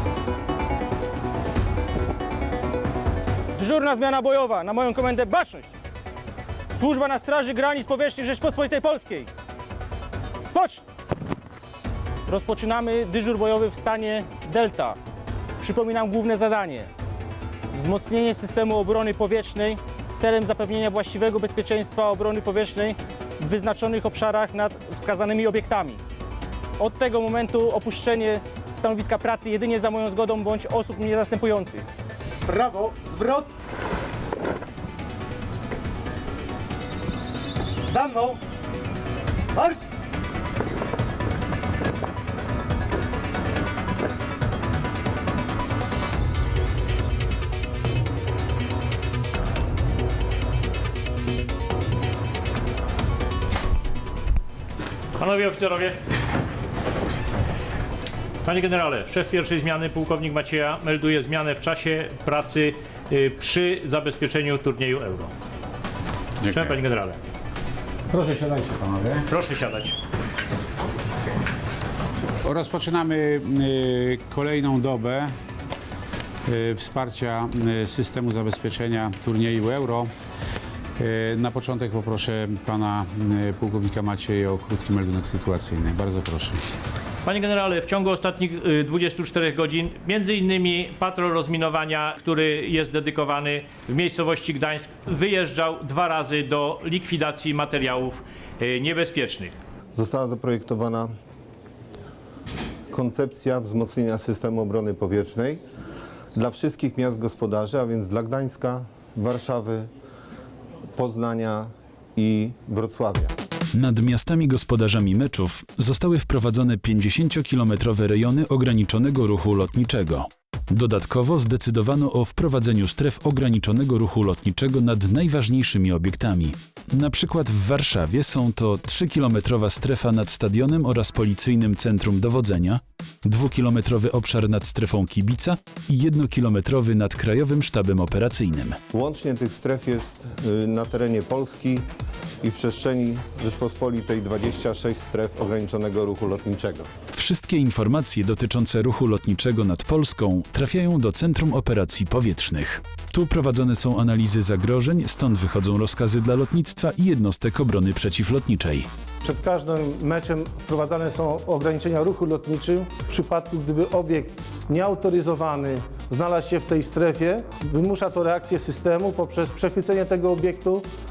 Dyżurna zmiana bojowa na moją komendę Baczność. Służba na Straży Granic Powietrznych Rzeczpospolitej Polskiej. Spocznij! Rozpoczynamy dyżur bojowy w stanie Delta. Przypominam główne zadanie. Wzmocnienie systemu obrony powietrznej celem zapewnienia właściwego bezpieczeństwa obrony powietrznej w wyznaczonych obszarach nad wskazanymi obiektami. Od tego momentu opuszczenie stanowiska pracy jedynie za moją zgodą bądź osób mnie zastępujących. Prawo, zwrot. Za mną. Marsz! Panowie oficerowie. Panie generale, szef pierwszej zmiany, pułkownik Macieja, melduje zmianę w czasie pracy y, przy zabezpieczeniu turnieju Euro. Cześć, panie generale. Proszę siadajcie panowie. Proszę siadać. Rozpoczynamy y, kolejną dobę y, wsparcia y, systemu zabezpieczenia turnieju Euro. Y, Na początek poproszę pana y, pułkownika Macieja o krótki meldunek sytuacyjny. Bardzo proszę. Panie generale, w ciągu ostatnich y, 24 godzin, między innymi patrol rozminowania, który jest dedykowany w miejscowości Gdańsk, wyjeżdżał dwa razy do likwidacji materiałów niebezpiecznych. Została zaprojektowana koncepcja wzmocnienia systemu obrony powietrznej dla wszystkich miast gospodarzy, a więc dla Gdańska, Warszawy, Poznania i Wrocławia. Nad miastami gospodarzami meczów zostały wprowadzone 50-kilometrowe rejony ograniczonego ruchu lotniczego. Dodatkowo zdecydowano o wprowadzeniu stref ograniczonego ruchu lotniczego nad najważniejszymi obiektami. Na przykład w Warszawie są to 3-kilometrowa strefa nad stadionem oraz policyjnym centrum dowodzenia, 2-kilometrowy obszar nad strefą kibica i 1-kilometrowy nad krajowym sztabem operacyjnym. Łącznie tych stref jest y, na terenie Polski i w przestrzeni Rzeczpospolitej 26 stref ograniczonego ruchu lotniczego. Wszystkie informacje dotyczące ruchu lotniczego nad Polską trafiają do Centrum Operacji Powietrznych. Tu prowadzone są analizy zagrożeń, stąd wychodzą rozkazy dla lotnictwa i jednostek obrony przeciwlotniczej. Przed każdym meczem wprowadzane są ograniczenia ruchu lotniczym. W przypadku, gdyby obiekt nieautoryzowany znalazł się w tej strefie, wymusza to reakcję systemu poprzez przechwycenie tego obiektu,